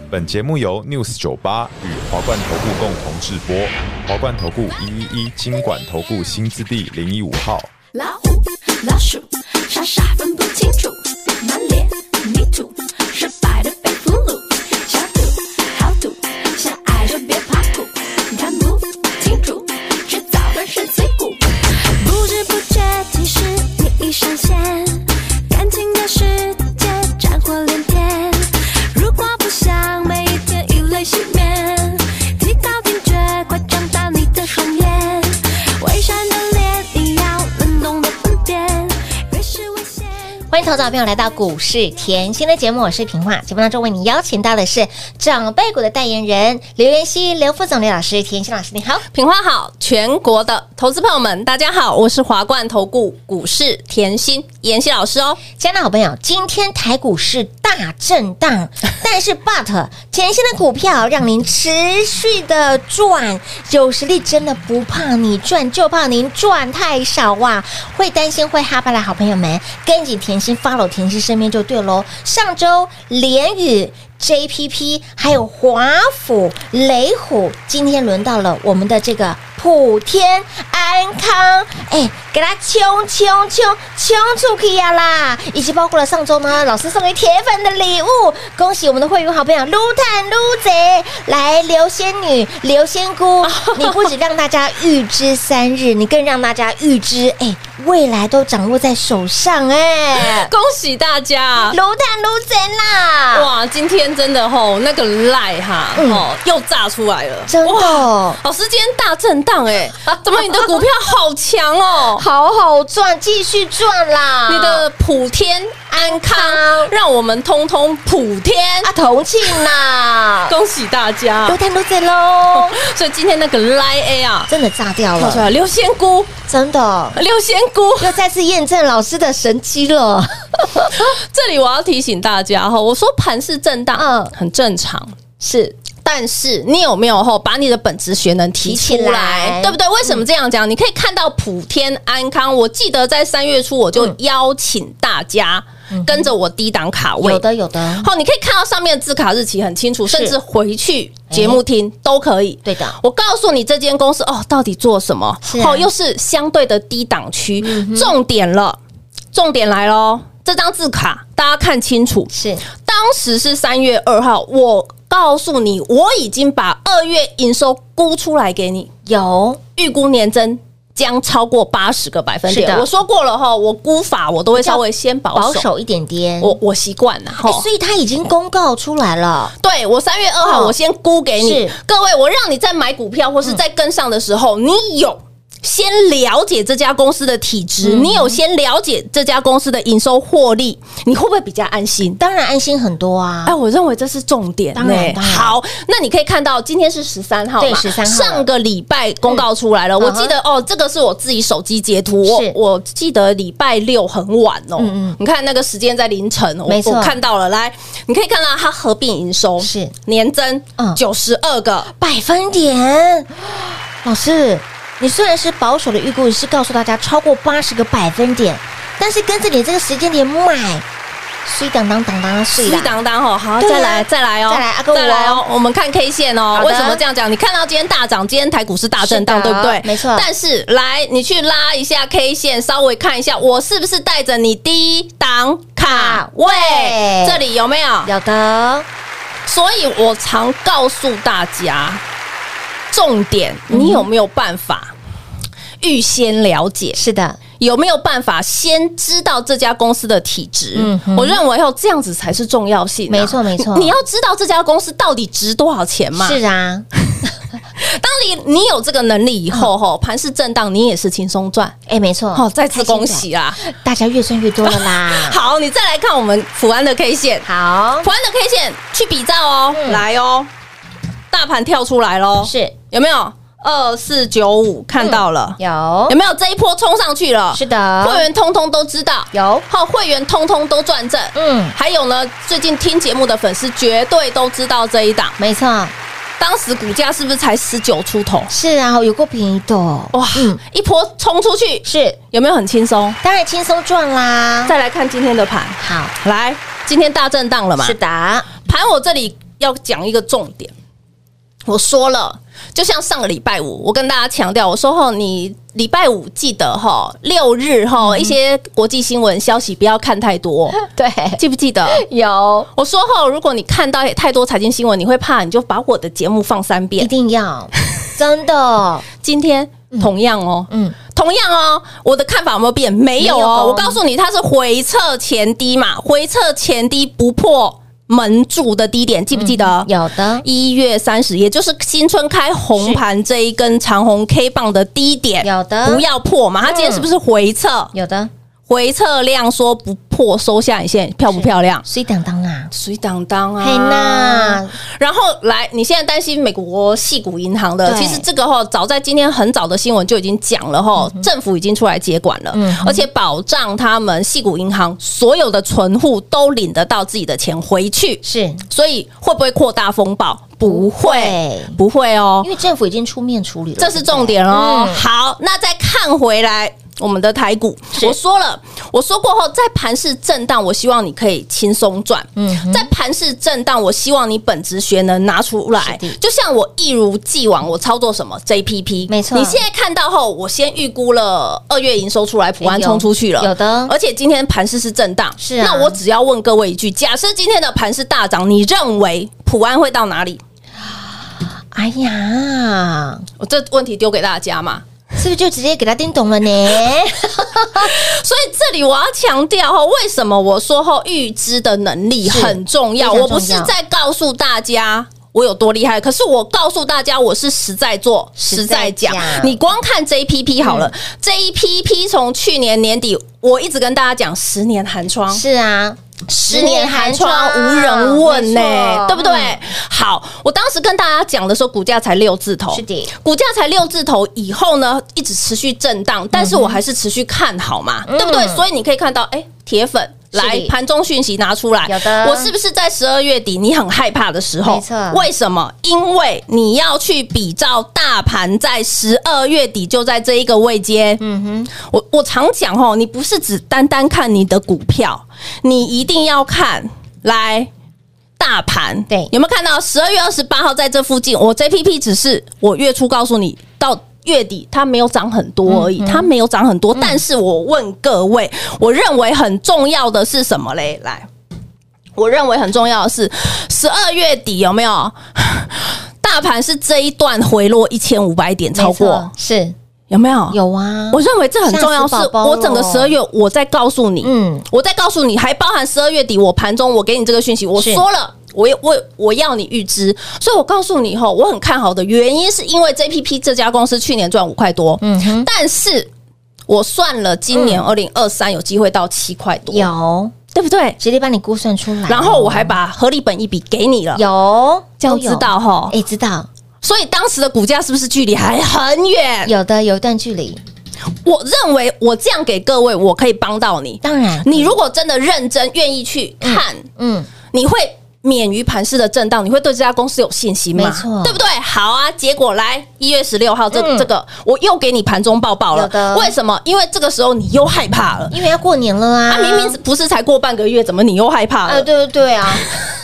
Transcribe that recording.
本节目由 News 九八与华冠投顾共同制播，华冠投顾一一一金管投顾新字第零一五号。老虎、老鼠，傻傻分不清楚，满脸泥土，失败的被俘虏。小赌好赌，想爱就别怕苦，看不清楚，迟早粉身碎骨。不知不觉，其实你已上线，感情的世界战火连天。如果不想每一天以泪洗面，提高警觉，快张大你的双眼。伪善的脸，你要能懂得分辨，越是危险。欢迎投资者朋友来到股市甜心的节目，我是平化。节目当中为你邀请到的是长辈股的代言人刘元熙、刘副总、刘老师、甜心老师，你好。品花好，全国的投资朋友们，大家好，我是华冠投顾股市甜心妍希老师哦。亲爱的好朋友，今天台股是大震荡，但是 but 甜心的股票让您持续的赚，有实力真的不怕你赚，就怕您赚太少啊！会担心会害怕的好朋友们，跟紧甜心，follow 甜心身边就对喽。上周连雨。JPP 还有华府、雷虎，今天轮到了我们的这个普天安康，哎，给它冲冲冲冲出去呀啦！以及包括了上周呢，老师送给铁粉的礼物，恭喜我们的会员好朋友撸探撸贼，来刘仙女、刘仙 姑，你不止让大家预知三日，你更让大家预知，哎，未来都掌握在手上 哎，恭喜大家！撸探撸贼啦！哇，今天真的吼，那个赖哈，嗯哦，又炸出来了，真的哇老师今天大震荡 哎、怎么你的股票好强哦？好好赚，继续赚啦！你的普天安康，让我们通通普天，啊，同庆呐，恭喜大家都！探都在喽，所以今天那个赖 A 啊，真的炸掉跳出了，来，刘仙姑，真的。刘仙姑，又再次验证老师的神机了，这里我要提醒大家哈，我说盘是震荡，嗯很正常。是但是你有没有吼把你的本职学能提出提起来来，对不对？为什么这样讲？你可以看到普天安康，我记得在三月初我就嗯邀请大家跟着我低档卡位有，的有的，哦好，你可以看到上面的字卡日期很清楚，是哎甚至回去节目听都可以。对的我告诉你这间公司哦，到底做什么？是啊嗯哦，又是相对的低档区，重点了，重点来喽！这张字卡大家看清楚，是当时是三月二号，我告诉你，我已经把二月营收估出来给你，有预估年增。将超过八十个百分是点，的我说过了哈，我估法我都会稍微先保守，保守一点点，我我习惯了哎哈。所以他已经公告出来了，对我三月二号，哦我先估给你是，嗯各位，我让你在买股票或是在跟上的时候，你有。先了解这家公司的体质，嗯你有先了解这家公司的营收获利，你会不会比较安心？当然安心很多啊哎，，我认为这是重点、当然呢当然好，那你可以看到今天是十三号嘛，对13号嗯上个礼拜公告出来了，我记得哦，这个是我自己手机截图，我是我记得礼拜六很晚哦，嗯嗯你看那个时间在凌晨，我没错我看到了，来，你可以看到它合并营收是年增嗯九十二个，百分点，老师，你虽然是保守的预估，是告诉大家超过八十个百分点，但是跟着你这个时间点买，碎当当当当碎一啦，当当哦，好，对啊再来再来哦，再来啊跟我再来哦，我们看 K 线哦好，的为什么这样讲？你看到今天大涨，今天台股是大震荡，是的对不对？没错但是来，你去拉一下 K 线，稍微看一下，我是不是带着你低档卡位对？这里有没有？有的，所以我常告诉大家，重点，你有没有办法预先了解？是的，有没有办法先知道这家公司的体质？嗯哼我认为哦，这样子才是重要性啊、没错没错你你要知道这家公司到底值多少钱嘛？是啊，当你你有这个能力以嗯后，吼、盘市震荡，你也是轻松赚。哎，没错，好、再次开心恭喜啦！的，大家越赚越多了啦。好，你再来看我们福安的 K 线，好，福安的 K 线去比照哦，嗯来哦，大盘跳出来喽，是有没有？二四九五看到了，有有没有这一波冲上去了？嗯是的会员通通都知道，有好，会员通通都赚正。嗯还有呢，最近听节目的粉丝绝对都知道这一档，没错，当时股价是不是才十九出头？是啊，有够便宜的哦，哇，嗯一波冲出去，是，嗯有没有很轻松？当然轻松赚啦。再来看今天的盘，好，来，今天大震荡了嘛？是的，盘我这里要讲一个重点，我说了，就像上个礼拜五，我跟大家强调，我说吼，你礼拜五记得吼，六日吼一些国际新闻消息不要看太多，嗯 对，记不记得？有我说后，如果你看到太多财经新闻，你会怕，你就把我的节目放三一遍。定要，真的，今天同样哦，嗯，同样哦，我的看法有没有变？没有没有哦，哦我告诉你，它是回撤前低嘛，回撤前低不破门柱的低点，记不记得？嗯有的，一月三十，也就是新春开红盘这一根长红 K 棒的低点，有的嗯不要破嘛。它今天是不是回撤？有的，回撤量说不破收下影线，漂不漂亮？水当当啊，水当当啊！嘿呐，然后来，你现在担心美国系股银行的，对其实这个哈、早在今天很早的新闻就已经讲了哈、政府已经出来接管了，嗯哼而且保障他们系股银行所有的存户都领得到自己的钱回去，是所以会不会扩大风暴？不会，不会哦因，为政府已经出面处理了，这是重点哦。嗯好，那再看回来我们的台股，我说了，我说过后，在盘市震荡，我希望你可以轻松赚。嗯，在盘市震荡，我希望你本职学能拿出来是的。就像我一如既往，我操作什么 JPP，没错你现在看到后，我先预估了二月营收出来，普安哎有冲出去了，有的而且今天盘市是震荡，是啊那我只要问各位一句：假设今天的盘是大涨，你认为普安会到哪里？哎呀，我这问题丢给大家嘛。是不是就直接给他叮咚了呢？所以这里我要强调哈，为什么我说哈预知的能力是很重要？非常重要我不是在告诉大家。我有多厉害？可是我告诉大家，我是实在做，实实在在讲嗯讲。你光看 JPP 好了、j p p 从去年年底，我一直跟大家讲，十年寒窗，是啊，十年寒窗无人问呢、没错对不对、嗯好，我当时跟大家讲的时候，股价才六字头，是的，股价才六字头，以后呢一直持续震荡，但是我还是持续看好嘛，对不对？所以你可以看到，哎，铁粉。嗯是的来盘中讯息拿出来，有的我是不是在十二月底你很害怕的时候？没错为什么？因为你要去比照大盘在十二月底就在这一个位阶，嗯哼，我我常讲哦，你不是只单单看你的股票，你一定要看来大盘。对有没有看到十二月二十八号在这附近？我 JPP 只是我月初告诉你到。月底它没有涨很多而已，嗯它没有涨很多，但是我问各位，我认为很重要的是什么嘞？来，我认为很重要的是十二月底有没有大盘是这一段回落一千五百点超过没错是有没有？有啊，我认为这很重要，是吓死宝宝了我整个十二月我在告诉你，嗯我在告诉你，还包含十二月底我盘中我给你这个讯息，我是说了。我我我要你预知，所以我告诉你吼，我很看好的原因是因为 JPP 这家公司去年赚五块多，嗯哼，但是我算了今年二零二三有机会到七块多，有对不对？直接帮你估算出来，然后我还把合理本一笔给你了，有这样都有知道吼哎，知道所以当时的股价是不是距离还很远？有的有一段距离，我认为我这样给各位，我可以帮到你，当然你如果真的认真愿意去看，嗯你会免于盘市的震荡，你会对这家公司有信心嘛？没错对不对？好啊，结果来一月十六号这、嗯这个，我又给你盘中报报有的嗯了。为什么？因为这个时候你又害怕了。因为要过年了啊，啊，明明不是才过半个月，怎么你又害怕了？啊，对对对 啊，